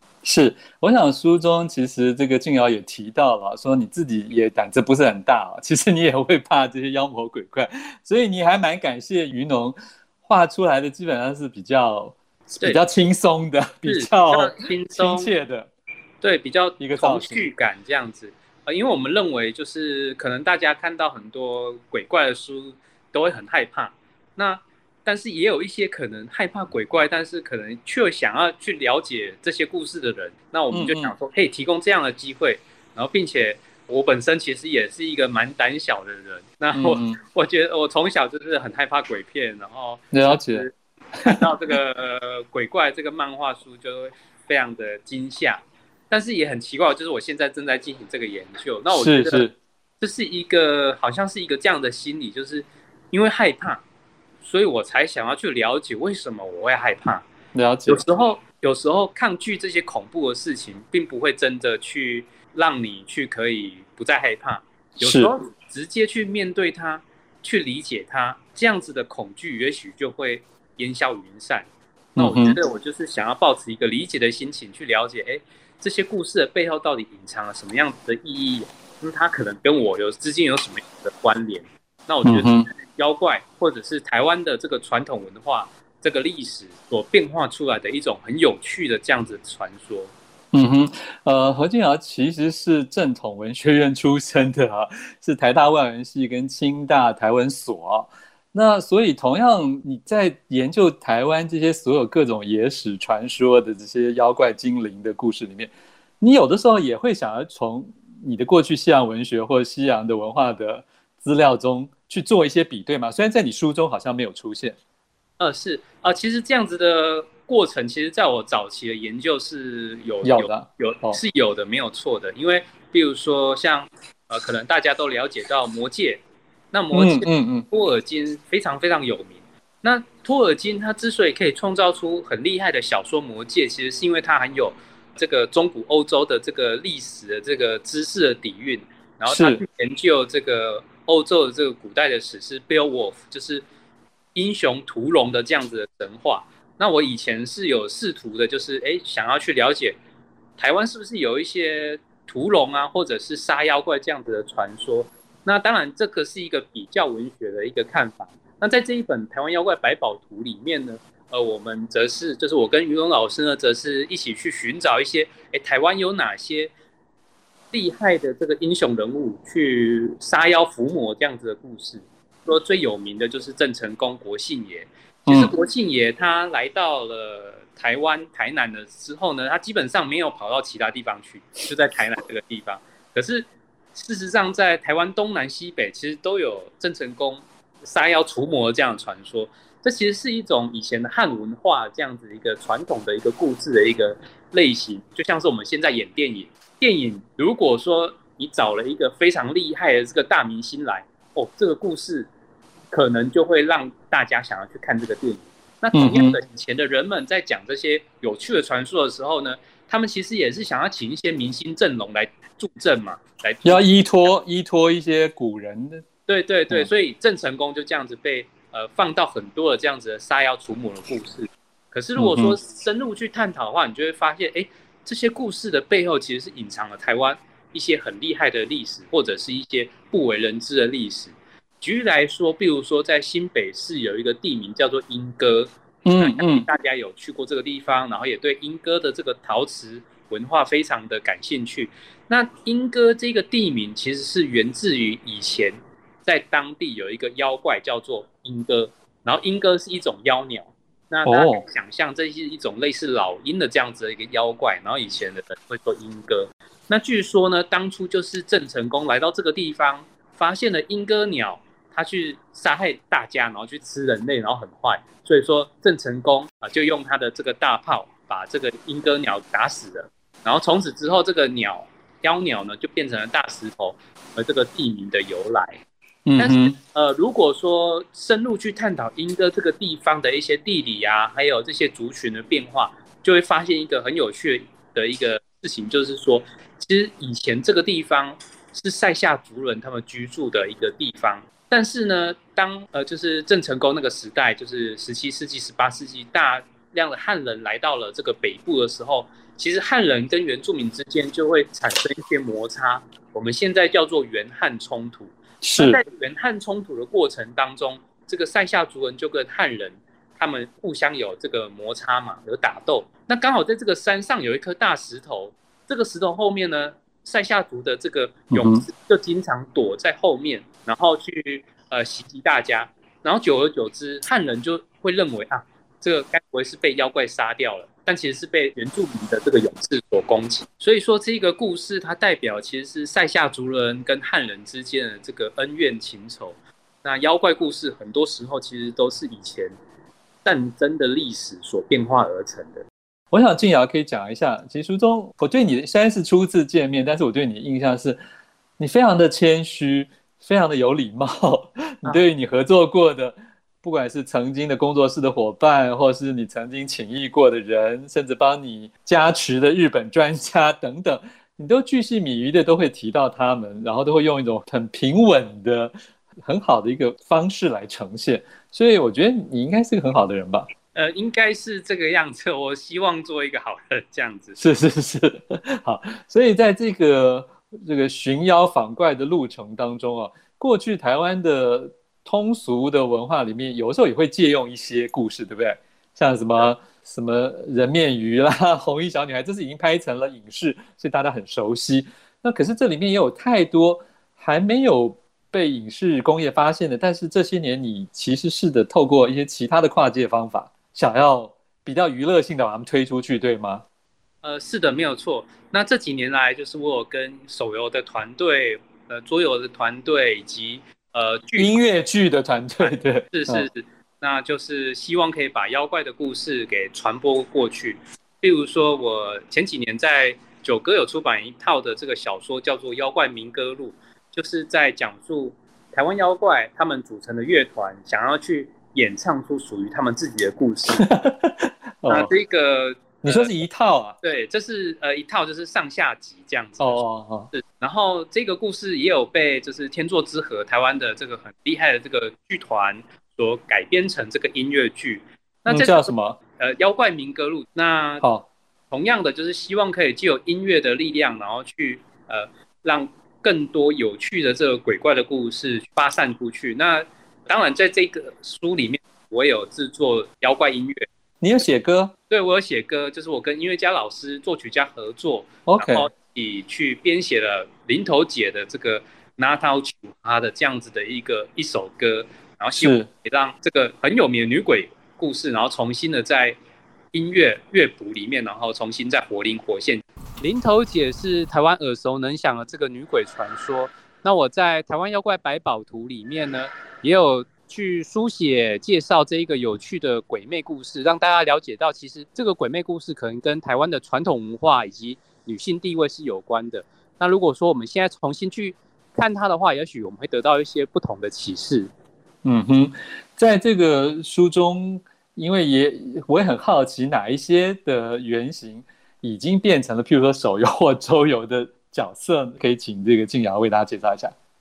是，我想书中其实这个静瑶也提到了，说你自己也胆子不是很大，其实你也会怕这些妖魔鬼怪，所以你还蛮感谢于农画出来的，基本上是比较比较轻松的，比较轻亲切的，对，比较一个童趣感这样子。呃，因为我们认为就是可能大家看到很多鬼怪的书都会很害怕，那。但是也有一些可能害怕鬼怪，但是可能却想要去了解这些故事的人，那我们就想说，可以提供这样的机会。然后，并且我本身其实也是一个蛮胆小的人，那我我觉得我从小就是很害怕鬼片，然后了解看到这个鬼怪这个漫画书就会非常的惊吓。但是也很奇怪，就是我现在正在进行这个研究，那我觉得这是一个好像是一个这样的心理，就是因为害怕。所以我才想要去了解为什么我会害怕。了解。有时候，有时候抗拒这些恐怖的事情，并不会真的去让你去可以不再害怕。有时候直接去面对它，去理解它，这样子的恐惧也许就会烟消云散。那我觉得我就是想要保持一个理解的心情去了解，哎，这些故事的背后到底隐藏了什么样子的意义？那它可能跟我有之间有什么样的关联？那我觉得。妖怪，或者是台湾的这个传统文化、这个历史所变化出来的一种很有趣的这样子传说。嗯哼，呃，何敬尧其实是正统文学院出身的啊，是台大外文系跟清大台文所。那所以同样你在研究台湾这些所有各种野史传说的这些妖怪精灵的故事里面，你有的时候也会想要从你的过去西洋文学或西洋的文化的资料中。去做一些比对嘛？虽然在你书中好像没有出现。呃，是啊、呃，其实这样子的过程，其实在我早期的研究是有有的，有，有是有的，没有错的。因为比如说像呃，可能大家都了解到魔戒，那魔戒，嗯嗯，托尔金非常非常有名。那托尔金他之所以可以创造出很厉害的小说《魔戒》，其实是因为他很有这个中古欧洲的这个历史的这个知识的底蕴，然后他去研究这个欧洲的这个古代的史诗 Beowulf，就是英雄屠龙的这样子的神话。那我以前是有试图的，就是哎，想要去了解台湾是不是有一些屠龙啊，或者是杀妖怪这样子的传说。那当然，这个是一个比较文学的一个看法。那在这一本《台湾妖怪百宝图》里面呢，呃，我们则是就是我跟于龙老师呢，则是一起去寻找一些，哎，台湾有哪些厉害的这个英雄人物去杀妖伏魔这样子的故事。说最有名的就是郑成功国姓爷。其实国姓爷他来到了台湾台南的时候呢，他基本上没有跑到其他地方去，就在台南这个地方。可是事实上，在台湾东南西北，其实都有郑成功杀妖除魔这样的传说。这其实是一种以前的汉文化这样子一个传统的一个故事的一个类型，就像是我们现在演电影。电影如果说你找了一个非常厉害的这个大明星来，哦，这个故事。可能就会让大家想要去看这个电影。那同样的，以前的人们在讲这些有趣的传说的时候呢，他们其实也是想要请一些明星阵容来助阵嘛，来要依托依托一些古人的。对对对，所以郑成功就这样子被呃放到很多的这样子的杀妖除魔的故事。可是如果说深入去探讨的话，你就会发现，哎，这些故事的背后其实是隐藏了台湾一些很厉害的历史，或者是一些不为人知的历史。举例来说，比如说在新北市有一个地名叫做莺歌，嗯嗯，大家有去过这个地方，然后也对莺歌的这个陶瓷文化非常的感兴趣。那莺歌这个地名其实是源自于以前在当地有一个妖怪叫做莺歌，然后莺歌是一种妖鸟，那大家想象这是一种类似老鹰的这样子的一个妖怪，然后以前的人会说鹰哥。那据说呢，当初就是郑成功来到这个地方，发现了鹰哥鸟。他去杀害大家，然后去吃人类，然后很坏，所以说郑成功啊就用他的这个大炮把这个鹰哥鸟打死了，然后从此之后这个鸟妖鸟呢就变成了大石头，而这个地名的由来。但是呃如果说深入去探讨英歌这个地方的一些地理啊，还有这些族群的变化，就会发现一个很有趣的一个事情，就是说其实以前这个地方是塞夏族人他们居住的一个地方。但是呢，当呃，就是郑成功那个时代，就是十七世纪、十八世纪，大量的汉人来到了这个北部的时候，其实汉人跟原住民之间就会产生一些摩擦，我们现在叫做原汉冲突。是。在原汉冲突的过程当中，这个塞夏族人就跟汉人他们互相有这个摩擦嘛，有打斗。那刚好在这个山上有一颗大石头，这个石头后面呢，塞夏族的这个勇士就经常躲在后面。然后去呃袭击大家，然后久而久之，汉人就会认为啊，这个该不会是被妖怪杀掉了？但其实是被原住民的这个勇士所攻击。所以说这个故事它代表其实是塞夏族人跟汉人之间的这个恩怨情仇。那妖怪故事很多时候其实都是以前战争的历史所变化而成的。我想静瑶可以讲一下，其实书中我对你虽然是初次见面，但是我对你的印象是你非常的谦虚。非常的有礼貌，你对于你合作过的，不管是曾经的工作室的伙伴，或是你曾经请益过的人，甚至帮你加持的日本专家等等，你都巨细靡遗的都会提到他们，然后都会用一种很平稳的、很好的一个方式来呈现。所以我觉得你应该是个很好的人吧？呃，应该是这个样子。我希望做一个好人这样子。是是是，好。所以在这个。这个寻妖访怪的路程当中啊，过去台湾的通俗的文化里面，有时候也会借用一些故事，对不对？像什么什么人面鱼啦、红衣小女孩，这是已经拍成了影视，所以大家很熟悉。那可是这里面也有太多还没有被影视工业发现的，但是这些年你其实试着透过一些其他的跨界方法，想要比较娱乐性的把它们推出去，对吗？呃，是的，没有错。那这几年来，就是我有跟手游的团队、呃，桌游的团队以及呃剧音乐剧的团队，对，是是是，那就是希望可以把妖怪的故事给传播过去。例如说，我前几年在九歌有出版一套的这个小说，叫做《妖怪民歌录》，就是在讲述台湾妖怪他们组成的乐团想要去演唱出属于他们自己的故事。那这个。你说是一套啊？对，这是呃一套，就是上下集这样子。哦哦哦。是，然后这个故事也有被就是天作之合台湾的这个很厉害的这个剧团所改编成这个音乐剧。那这叫什么？呃，妖怪民歌录。那好，同样的就是希望可以借有音乐的力量，然后去呃让更多有趣的这个鬼怪的故事发散出去。那当然在这个书里面，我有制作妖怪音乐。你有写歌？对，我有写歌，就是我跟音乐家老师、作曲家合作，OK，然后以去编写了林头姐的这个《Natal 曲》她的这样子的一个一首歌，然后希望也让这个很有名的女鬼故事，然后重新的在音乐乐谱里面，然后重新再活灵活现。林头姐是台湾耳熟能详的这个女鬼传说，那我在《台湾妖怪百宝图》里面呢，也有。去书写介绍这一个有趣的鬼魅故事，让大家了解到，其实这个鬼魅故事可能跟台湾的传统文化以及女性地位是有关的。那如果说我们现在重新去看它的话，也许我们会得到一些不同的启示。嗯哼，在这个书中，因为也我也很好奇，哪一些的原型已经变成了，譬如说手游或周游的角色，可以请这个静瑶为大家介绍一下。